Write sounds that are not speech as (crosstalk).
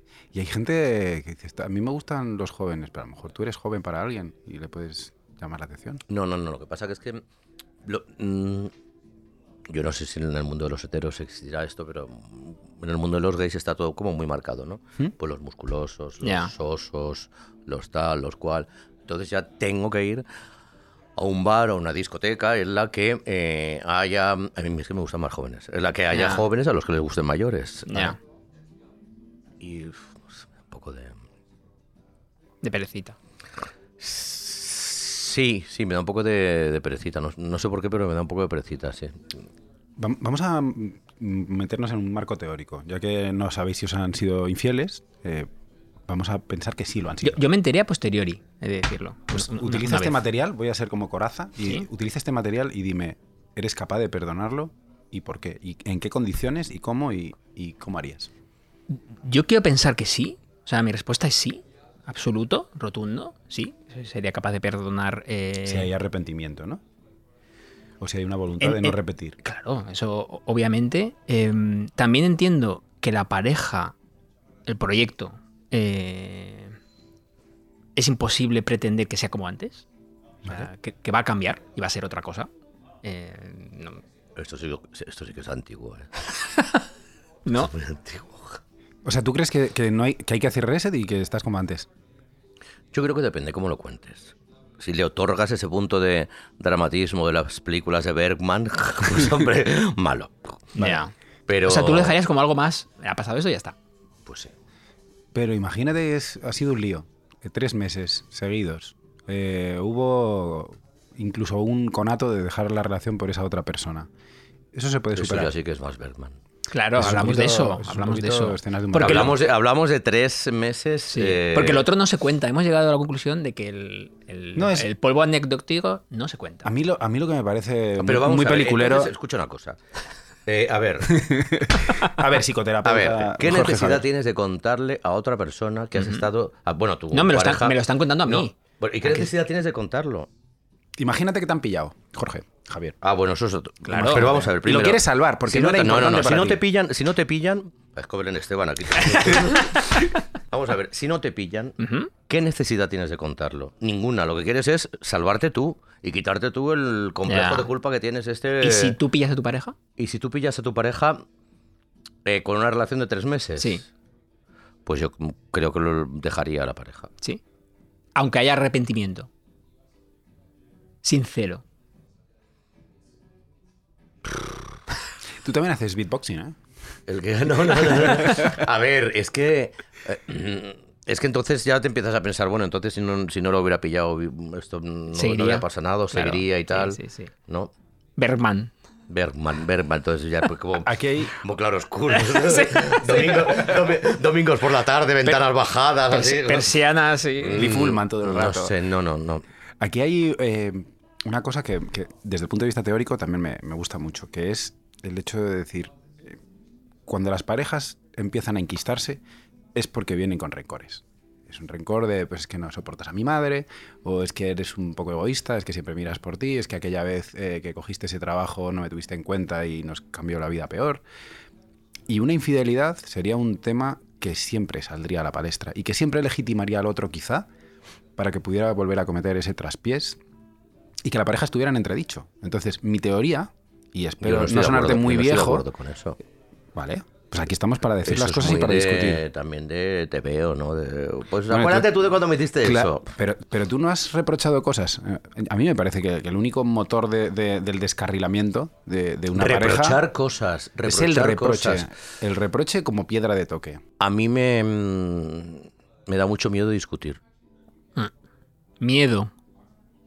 Y hay gente que dice, a mí me gustan los jóvenes, pero a lo mejor tú eres joven para alguien y le puedes llamar la atención. No, no, no. Lo que pasa que es que. lo- mm, yo no sé si en el mundo de los heteros existirá esto, pero mm, en el mundo de los gays está todo como muy marcado, ¿no? Pues los musculosos, los ¿Mm? Ya. osos, los tal, los cual. Entonces ya tengo que ir a un bar o una discoteca en la que eh, haya. A mí es que me gustan más jóvenes. En la que haya Ya. jóvenes a los que les gusten mayores. Ah, Ya. Y. uf, no sé, un poco de. De perecita. Sí, sí, me da un poco de, de perecita. No, no sé por qué, pero me da un poco de perecita, sí. Vam- Vamos a mm, meternos en un marco teórico, ya que no sabéis si os han sido infieles, eh, vamos a pensar que sí lo han Yo, sido. yo me enteré a posteriori, he de decirlo. Una- una- utiliza una este vez. material, voy a ser como coraza, y Sí. utiliza este material y dime, ¿eres capaz de perdonarlo? ¿Y por qué? ¿Y en qué condiciones? ¿Y cómo? ¿Y, y cómo harías? Yo quiero pensar que sí. O sea, mi respuesta es sí. Absoluto, rotundo, sí. Sería capaz de perdonar. eh, Si hay arrepentimiento, ¿no? O si hay una voluntad en- de no en- repetir. Claro, eso o- obviamente. Em, también entiendo que la pareja, el proyecto, eh, es imposible pretender que sea como antes. O sea, que, que va a cambiar y va a ser otra cosa. Eh, no, Esto sí, que- esto sí que es antiguo, ¿eh? (laughs) no, Muy antiguo. O sea, ¿tú crees que, que no hay, que hay que hacer reset y que estás como antes? Yo creo que depende cómo lo cuentes. Si le otorgas ese punto de dramatismo de las películas de Bergman, (laughs) pues hombre, malo. ya. Pero. O sea, tú lo dejarías como algo más. Ha pasado eso y ya está. Pues sí. Pero imagínate, es, ha sido un lío. Eh, Tres meses seguidos. Eh, hubo incluso un conato de dejar la relación por esa otra persona. Eso se puede Eso superar. ya sí que es más Bergman. Claro, Es un hablamos de poquito- eso. es un hablamos de poquito eso. escenas de un Porque hablamos, de, hablamos de tres meses. Sí, eh, porque el otro no se cuenta. Hemos llegado a la conclusión de que el, el- No, es- el polvo anecdótico no se cuenta. Ah, A mí lo, a mí lo que me parece Pero vamos muy a ver, peliculero. entonces, escucha una cosa. Eh, (laughs) a ver, a ver, (laughs) a psicoterapeuta. ver, ¿qué Jorge necesidad Javier. tienes de contarle a otra persona que has estado. ah, bueno, tú. No, me lo están- me lo están contando a mí. ¿Y qué necesidad tienes de contarlo? Imagínate que te han pillado, Jorge, Javier. Ah, bueno, eso es otro. Claro. pero vamos a Y ver. lo Primero, quieres salvar, porque Si no era te- no, no, importante no, Si para no ti. te pillan, si no te pillan, es que Belén Esteban aquí. (laughs) vamos a ver, si no te pillan, Ujú. ¿qué necesidad tienes de contarlo? Ninguna. Lo que quieres es salvarte tú y quitarte tú el complejo Ya. de culpa que tienes este. ¿Y si tú pillas a tu pareja? ¿Y si tú pillas a tu pareja eh, con una relación de tres meses? Sí, Pues yo creo que lo dejaría a la pareja. sí. Aunque haya arrepentimiento. Sincero. Tú también haces beatboxing, ¿eh? El que no, no, no, no. A ver, es que eh, es que entonces ya te empiezas a pensar, bueno, entonces si no, si no lo hubiera pillado, vi- esto no, Seguiría. no hubiera pasado nada, Claro. seguiría Pues y Sí, tal. sí, sí. ¿No? Bergman. Bergman, Bergman, entonces ya pues como, Aquí hay- (laughs) como claroscuros. Domingo- domi- domingos por la tarde, ventanas bajadas, así. Mm, Persi- Persianas y... Lee Fullman todo el no rato. sé, no, no, no. Aquí hay eh, una cosa que, que desde el punto de vista teórico también me, me gusta mucho, que es el hecho de decir, eh, cuando las parejas empiezan a enquistarse es porque vienen con rencores. Es un rencor de, pues es que no soportas a mi madre, o es que eres un poco egoísta, es que siempre miras por ti, es que aquella vez eh, que cogiste ese trabajo no me tuviste en cuenta y nos cambió la vida peor. Y una infidelidad sería un tema que siempre saldría a la palestra y que siempre legitimaría al otro quizá para que pudiera volver a cometer ese traspiés y que la pareja estuviera en entredicho. Entonces, mi teoría, y Yo espero no, estoy de sonarte acuerdo, muy yo no estoy de viejo, acuerdo con eso. vale, pues aquí estamos para decir Eso las es cosas y muy para de- discutir. También de te veo, ¿no? De- pues Bueno, acuérdate tú- tú de cuando me hiciste Claro, eso. pero, pero tú no has reprochado cosas. Eh, A mí me parece que, que el único motor de- de- del descarrilamiento de, de una reprochar pareja cosas, es el reprochar reproche. cosas. El reproche como piedra de toque. A mí me, mm, me da mucho miedo discutir. Miedo.